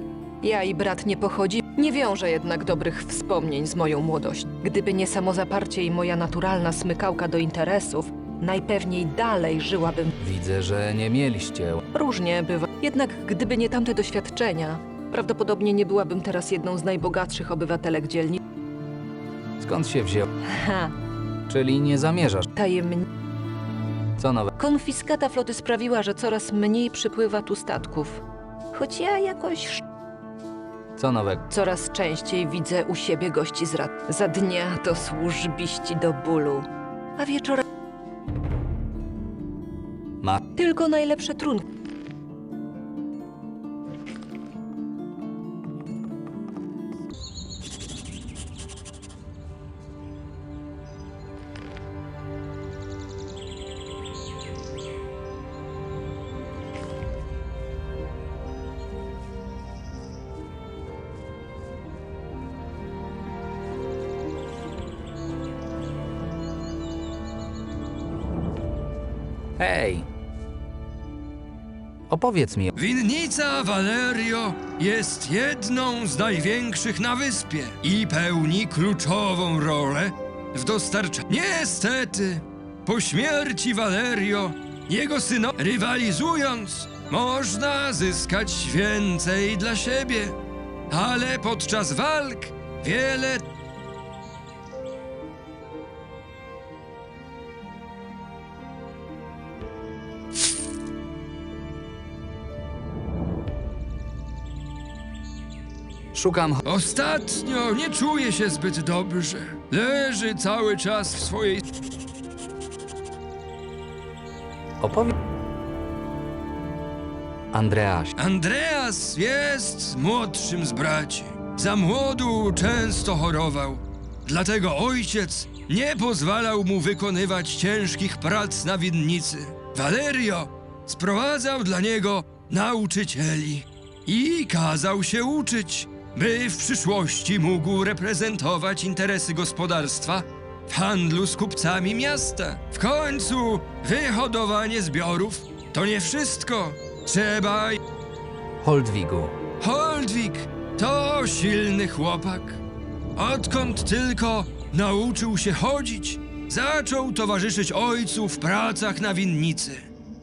Ja i brat nie pochodzi. Nie wiążę jednak dobrych wspomnień z moją młodością. Gdyby nie samozaparcie i moja naturalna smykałka do interesów, najpewniej dalej żyłabym Widzę, że nie mieliście. Różnie bywa. Jednak gdyby nie tamte doświadczenia, prawdopodobnie nie byłabym teraz jedną z najbogatszych obywatelek dzielnicy. Skąd się wziął? Ha, Czyli nie zamierzasz. tajemnic. Co nowe? Konfiskata floty sprawiła, że coraz mniej przypływa tu statków. Choć ja jakoś sz- Co nowego? coraz częściej widzę u siebie gości z rad. Za dnia to służbiści do bólu, a wieczorem Ma. tylko najlepsze trunki. Hej! Opowiedz mi. Winnica Valerio jest jedną z największych na wyspie i pełni kluczową rolę w dostarczaniu. Niestety, po śmierci Valerio, jego syno rywalizując, można zyskać więcej dla siebie. Ale podczas walk wiele Szukam. Ostatnio nie czuje się zbyt dobrze. Leży cały czas w swojej Opowiedz. Andreaś. Andreas jest młodszym z braci. Za młodu często chorował. Dlatego ojciec nie pozwalał mu wykonywać ciężkich prac na winnicy. Valerio sprowadzał dla niego nauczycieli i kazał się uczyć, by w przyszłości mógł reprezentować interesy gospodarstwa w handlu z kupcami miasta. W końcu wyhodowanie zbiorów to nie wszystko. Trzeba Holdwigu. Holdwig to silny chłopak. Odkąd tylko nauczył się chodzić, zaczął towarzyszyć ojcu w pracach na winnicy.